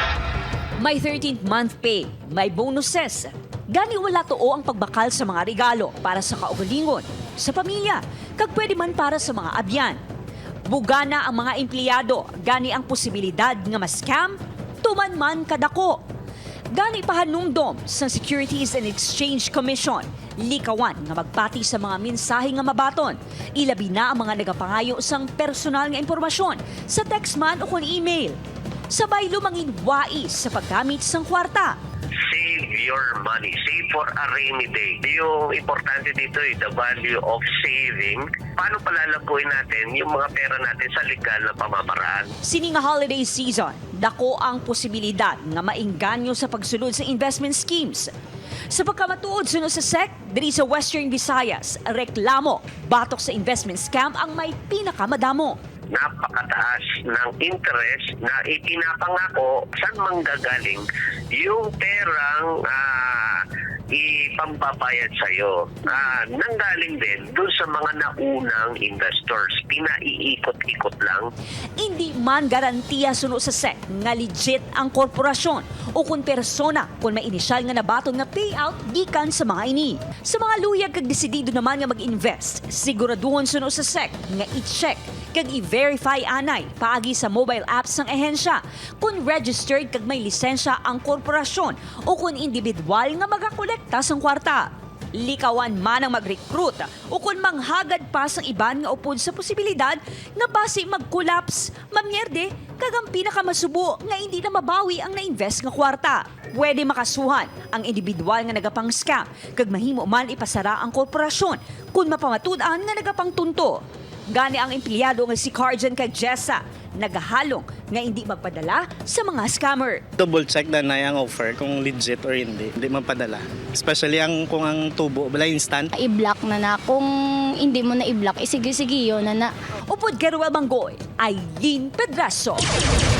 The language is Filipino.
May 13th month pay, may bonuses. Gani wala too ang pagbakal sa mga regalo para sa kaugalingon, sa pamilya, kag pwede man para sa mga abyan. Bugana ang mga empleyado, gani ang posibilidad nga ma-scam, tuman man kadako. Gani pahanumdom sa Securities and Exchange Commission, likawan nga magpati sa mga mensahe nga mabaton. Ilabi na ang mga nagapangayo sang personal nga impormasyon sa text man o kun email. Sabay lumangin wais sa paggamit sang kwarta. save your money. Save for a rainy day. Yung importante dito ay the value of saving. Paano palalaguin natin yung mga pera natin sa legal na pamamaraan? Sini nga holiday season, dako ang posibilidad nga maingganyo sa pagsulod sa investment schemes. Sa pagkamatuod sunod sa SEC, diri sa Western Visayas, reklamo, batok sa investment scam ang may pinakamadamo. Napakataas ng interest na itinapangako saan manggagaling yung perang ah, ipambabayad sa'yo. Ah, nanggaling din dun sa mga naunang investors. Pinaiikot-ikot lang. Hindi man garantiya suno sa SEC nga legit ang korporasyon o kung persona kung may inisyal nga nabaton nga payout gikan sa mga ini. Sa mga luyag kag desidido naman nga mag-invest, siguraduhon suno sa SEC nga i-check kag i-verify anay paagi sa mobile apps ng ehensya kung registered kag may lisensya ang korporasyon o kung individual nga magakolekta sang kwarta. Likawan man ang mag-recruit o kung manghagad pa sang iban nga upod sa posibilidad nga basi mag-collapse, mamyerde, kag ang pinakamasubo nga hindi na mabawi ang na-invest nga kwarta. Pwede makasuhan ang individual nga nagapang scam kag mahimo man ipasara ang korporasyon kung mapamatud-an nga nagapang tunto. Gani ang empleyado nga si Carjan kag Jessa nagahalong nga hindi magpadala sa mga scammer. double check na na yung offer kung legit or hindi. Hindi mapadala. Especially ang kung ang tubo, wala instant. i-block na na. Kung hindi mo na i-block, isige-sige yun na na. Upod Garuel Manggoy, Eileen Pedraso.